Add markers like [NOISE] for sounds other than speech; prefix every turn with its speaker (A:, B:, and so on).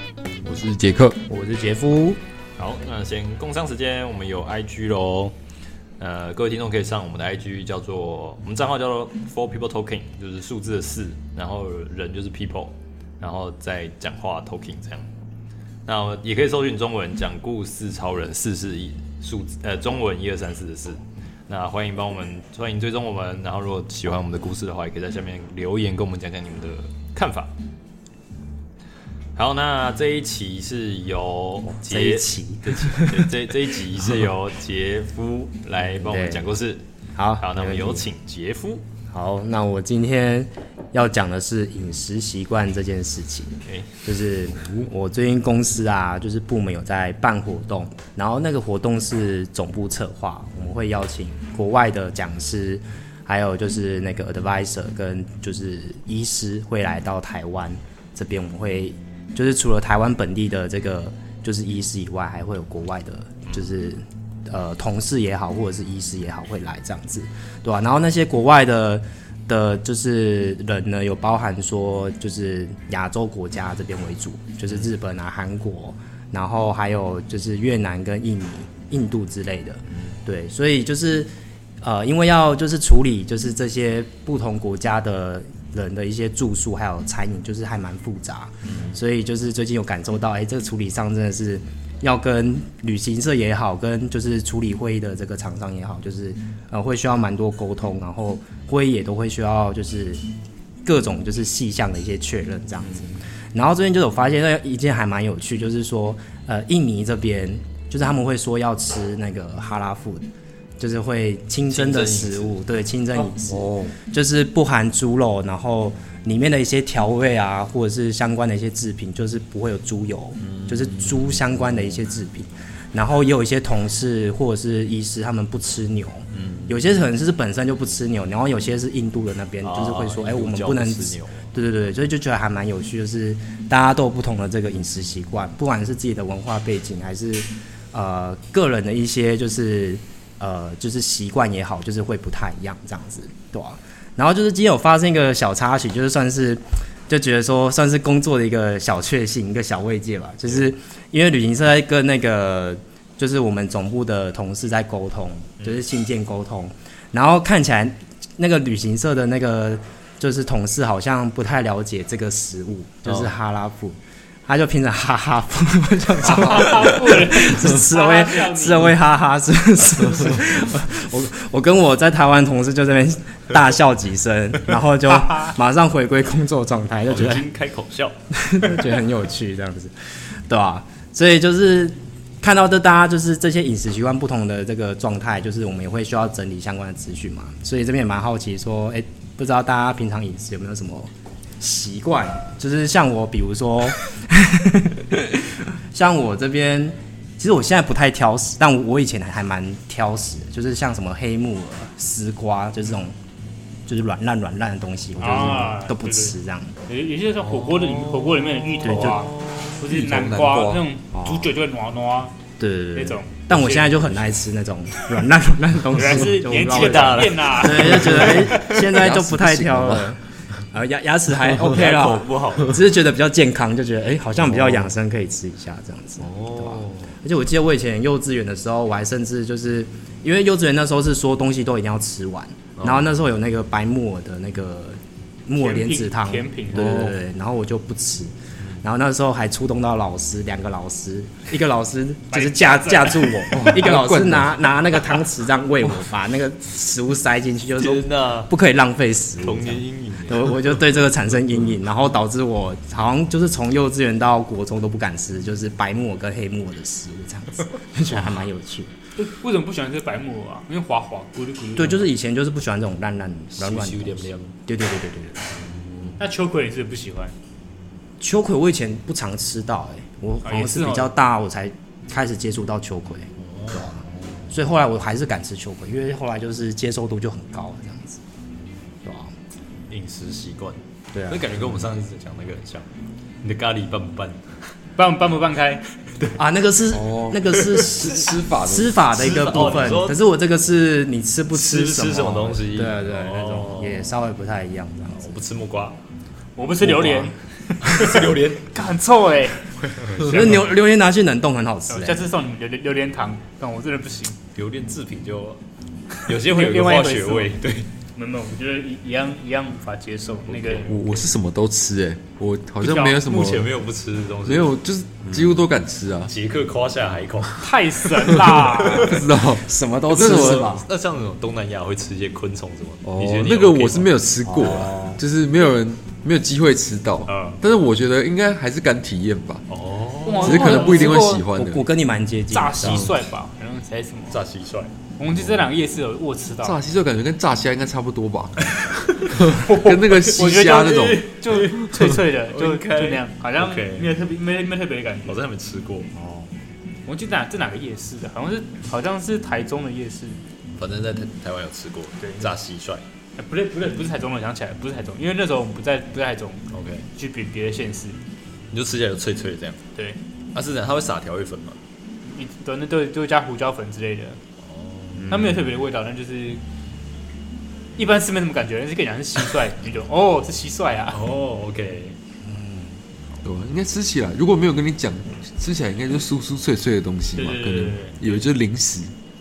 A: 我是杰克，
B: 我是杰夫，
C: 好，那先工商时间，我们有 IG 喽。呃，各位听众可以上我们的 IG，叫做我们账号叫做 Four People Talking，就是数字的四，然后人就是 people，然后再讲话 talking 这样。那也可以搜寻中文讲故事超人四是一数字呃中文一二三四的四。那欢迎帮我们欢迎追踪我们，然后如果喜欢我们的故事的话，也可以在下面留言跟我们讲讲你们的看法。好，那这一期是由
B: 这
C: 杰
B: 一期
C: 这期对 [LAUGHS] 这这一集是由杰夫来帮我们讲故事。
B: 好
C: 好，那我们有
B: 啊问题
C: 请杰夫。
B: 好，那我今天要讲的是饮食习惯这件事情。
C: OK，
B: 就是我最近公司啊，就是部门有在办活动，然后那个活动是总部策划，我们会邀请国外的讲师，还有就是那个 advisor 跟就是医师会来到台湾这边，我们会就是除了台湾本地的这个就是医师以外，还会有国外的，就是呃同事也好，或者是医师也好会来这样子，对吧、然后那些国外的。的就是人呢，有包含说就是亚洲国家这边为主，就是日本啊、韩国，然后还有就是越南跟印尼、印度之类的，对，所以就是呃，因为要就是处理就是这些不同国家的人的一些住宿还有餐饮，就是还蛮复杂，所以就是最近有感受到，哎、这个处理上真的是要跟旅行社也好，跟就是处理会议的这个厂商也好，就是呃会需要蛮多沟通，然后会议也都会需要就是各种就是细项的一些确认这样子。然后最近就有发现到一件还蛮有趣，就是说呃印尼这边就是他们会说要吃那个哈拉 food，就是会清真的
C: 清真饮食
B: 食物，对清真饮食。
A: 哦，
B: 就是不含猪肉，然后里面的一些调味啊，或者是相关的一些制品，就是不会有猪油，就是猪相关的一些制品。然后也有一些同事或者是医师，他们不吃牛，有些可能是本身就不吃牛，然后有些是印度的那边就是会说，哎、
C: 啊
B: 我们
C: 印度
B: 不能
C: 教吃牛
B: 对对对，所以就觉得还蛮有趣，就是大家都有不同的这个饮食习惯，不管是自己的文化背景，还是呃个人的一些就是呃就是习惯也好，就是会不太一样这样子，对啊。然后就是今天有发生一个小插曲，就是算是就觉得说算是工作的一个小确幸，一个小慰藉吧，就是因为旅行社在跟那个就是我们总部的同事在沟通，就是信件沟通，然后看起来那个旅行社的那个就是同事好像不太了解这个食物，就是哈拉布。他就拼成哈哈 [LAUGHS] 布，我想说是 [LAUGHS] 吃了哈
A: 哈
B: 会
A: 笑
B: 吃了会哈哈，是不是？我我跟我在台湾同事就这边大笑几声，然后就马上回归工作状态，就觉
C: 已
B: 得
C: 经开口笑。
B: [LAUGHS] 觉得很有趣，这样子，对吧、所以就是看到这大家就是这些饮食习惯不同的这个状态，就是我们也会需要整理相关的资讯嘛。所以这边也蛮好奇说，哎、不知道大家平常饮食有没有什么习惯？就是像我，比如说， [LAUGHS] 像我这边。其实我现在不太挑食，但我以前还还蛮挑食的，就是像什么黑木耳、丝瓜，就是这种就是软烂软烂的东西，我
D: 啊
B: 就是都不
D: 对对
B: 吃这样。
D: 有有些像火锅的里火锅里面的芋头啊，或是南
A: 哦芋头南瓜哦
D: 瓜那种煮久就会啊暖暖
A: [LAUGHS]
B: 对对对对
D: 那种。
B: 但我现在就很爱吃那种 [LAUGHS] 软烂软烂的东西，
D: 原来是
B: 就
D: 年纪
B: 不
D: 的
B: 知道
D: 转变啊
B: 为
D: 啦，
B: 什么对，就觉得哎、现在就不 [LAUGHS] 太挑了，呃，牙牙齿 [LAUGHS] 还 OK
C: 口
B: 了，
C: 不好。
B: [LAUGHS] 只是觉得比较健康，就觉得哎、好像比较养生，可以吃一下这样子。
A: 哦，
B: 而且我记得我以前幼稚园的时候，我还甚至就是因为幼稚园那时候是说东西都一定要吃完，
D: 哦
B: 然后那时候有那个白木耳的那个木耳莲子汤，
D: 甜品哦
B: 对对对对，然后我就不吃。然后那时候还触动到老师，两个老师，
D: 嗯
B: 一个老师就是架架住
D: [LAUGHS]
B: 我，哦一个老师拿拿那个汤匙这样喂我，把那个食物塞进去，就是说
C: 天哪，
B: 不可以浪费食物。
C: 童年阴影。
B: [LAUGHS] 我我就对这个产生阴影，然后导致我好像就是从幼稚园到国中都不敢吃，就是白木耳跟黑木耳的食物这样子，就觉得还蛮有趣的。
D: 对 [LAUGHS] 为什么不喜欢吃白木耳啊？因为滑滑咕噜咕噜。
B: 对，就是以前就是不喜欢这种烂烂软软的
C: 羞羞
B: 东西
C: 脸脸。
B: 对对对对对对。
D: 那秋葵你是不喜欢，
B: 秋葵我以前不常吃到、哎，我好像是比较大我才开始接触到秋葵，对啊所以后来我还是敢吃秋葵，因为后来就是接受度就很高了这样子，对吧、
C: 饮食习惯，
B: 对啊
C: 那感觉跟我们上一次讲那个很像。你的咖喱拌不拌？
D: 拌拌不拌开？
B: 啊，那个是、
A: 哦
B: 那个
C: [LAUGHS]
B: 是
A: 吃吃法的
B: 吃法的一个部
C: 哦
B: 分
C: 你，说
B: 可是我这个是你吃不
C: 吃
B: 什
C: 吃什么东西
B: 对啊对，那
C: 哦
B: 种也稍微不太一样这样子
C: 我。不吃木瓜，
D: 我不吃榴莲，
A: 啊
C: 吃榴莲。
D: 干很臭
A: [LAUGHS]
D: 哎、
B: 我觉得榴榴莲拿去冷冻很好吃
D: 我
B: 欸
D: 下次送你榴榴榴莲糖，但我真的不行。
C: [LAUGHS] 榴莲制品就有些会有一个化学味，对，
D: 没有没有，我觉得一一样一样无法接受那个。
A: 我我是什么都吃哎、我
D: 不
A: 好
D: 知
A: 像
D: 道
A: 没有什么
C: 目，前没有不吃的东西。
A: 没有就是几乎都敢吃啊，
C: 杰克夸下海口， [LAUGHS]
D: 太神啦！
A: 不知道。
B: 什么都
A: 这
B: 吃
A: 是我
B: 是吧？
C: 那像那种东南亚会吃一些昆虫什么？你觉得
A: 哦，
C: 你
A: 那个
C: OK 吗
A: 我是没有吃过啊，就是没有人没有机会吃到
C: 嗯，
A: 但是我觉得应该还是敢体验吧，
C: 哦，
D: 哇
A: [LAUGHS] 只是可能不一定会喜欢
B: 我
A: 的
B: 我。跟你蛮接近的，
D: 炸蟋蟀吧，好像才什么？
C: 炸蟋蟀，
D: 我们去这两个夜市有我吃到，
A: 炸蟋蟀感觉跟炸虾应该差不多吧，跟那个
D: 我
A: 西
D: 觉
A: 虾
D: 得
A: 那种
D: 就。是就 [LAUGHS] 脆脆的，就就
C: OK
D: 那样，好像
C: OK
D: 没有特别没没特别的感觉
C: 我。真的没吃过。
D: 我记得哪这哪个夜市的，好像是好像是台中的夜市，
C: 反正在台台湾有吃过，
D: 对
C: 炸蟋蟀。
D: 哎不对不对不是台中的，想起来了不是台中，因为那时候我们不在不在台中，
C: OK，
D: 去别别的县市。
C: 你就吃起来就脆脆的这样。
D: 对，
C: 啊，是这样，它会撒调味粉吗？
D: 一对那对就加胡椒粉之类的，它没有特别的味道，那就是一般是没什么感觉，但是跟你讲是蟋蟀，你就哦是蟋蟀啊，
C: 哦，OK，
A: 对，应该吃起来，如果没有跟你讲，吃起来应该就酥酥脆脆的东西嘛，
D: 对
A: 可
D: 对对
A: 能
D: 对对
A: 以为就是零食。